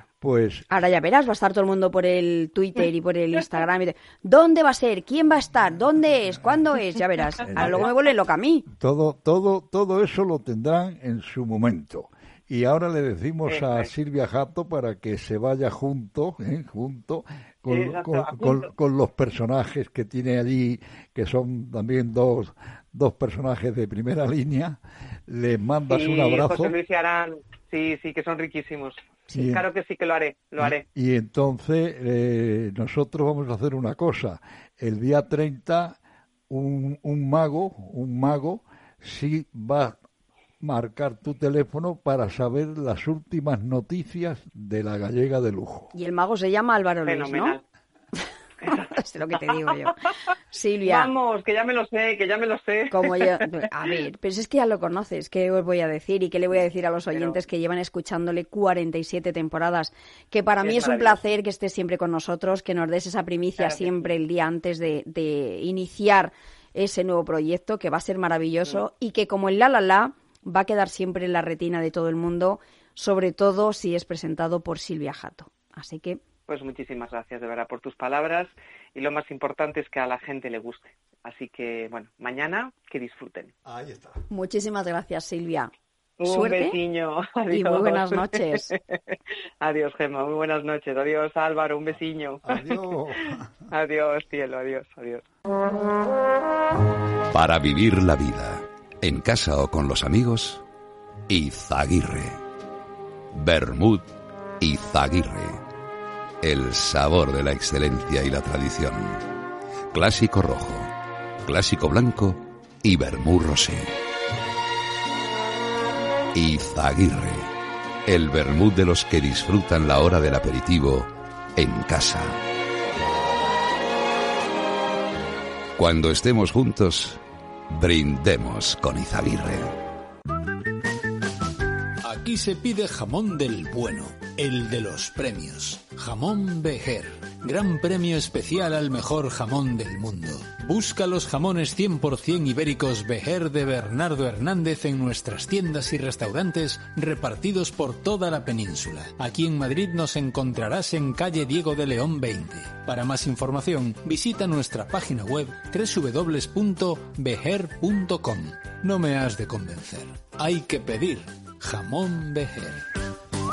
pues ahora ya verás, va a estar todo el mundo por el Twitter y por el Instagram. Y ¿Dónde va a ser? ¿Quién va a estar? ¿Dónde es? ¿Cuándo es? Ya verás. Ahora luego me vuelve loca a mí. Todo, todo, todo eso lo tendrán en su momento. Y ahora le decimos a Silvia Jato para que se vaya junto, ¿eh? junto con, los personajes que tiene allí, que son también dos, dos personajes de primera línea. Les mandas un abrazo. José Luis sí, sí, que son riquísimos. Sí, claro que sí que lo haré, lo haré. Y, entonces eh, nosotros vamos a hacer una cosa. El día 30 un, un mago, un mago sí va a marcar tu teléfono para saber las últimas noticias de la gallega de lujo. Y el mago se llama Álvaro Luis, ¿no? Es lo que te digo yo. Silvia. Vamos, que ya me lo sé, que ya me lo sé. Como yo, a ver, pero es que ya lo conoces, ¿qué os voy a decir? ¿Y qué le voy a decir a los oyentes que llevan escuchándole 47 temporadas? Que para mí es un placer que estés siempre con nosotros, que nos des esa primicia siempre el día antes de, iniciar ese nuevo proyecto, que va a ser maravilloso y que como el La La La va a quedar siempre en la retina de todo el mundo, sobre todo si es presentado por Silvia Jato. Así que pues muchísimas gracias de verdad por tus palabras y lo más importante es que a la gente le guste. Así que, bueno, mañana que disfruten. Ahí está. Muchísimas gracias, Silvia. Un Suerte y muy buenas noches. adiós, Gemma. Muy buenas noches. Adiós, Álvaro. Un besiño. Adiós. adiós, cielo. Adiós, adiós. Para vivir la vida, en casa o con los amigos, Izaguirre. Bermud Izaguirre el sabor de la excelencia y la tradición. Clásico rojo, clásico blanco y vermú rosé. Izaguirre, el vermú de los que disfrutan la hora del aperitivo en casa. Cuando estemos juntos, brindemos con Izaguirre. Aquí se pide jamón del bueno el de los premios. Jamón Bejer. Gran premio especial al mejor jamón del mundo. Busca los jamones 100% ibéricos Bejer de Bernardo Hernández en nuestras tiendas y restaurantes repartidos por toda la península. Aquí en Madrid nos encontrarás en calle Diego de León 20. Para más información, visita nuestra página web www.bejer.com. No me has de convencer. Hay que pedir jamón Bejer.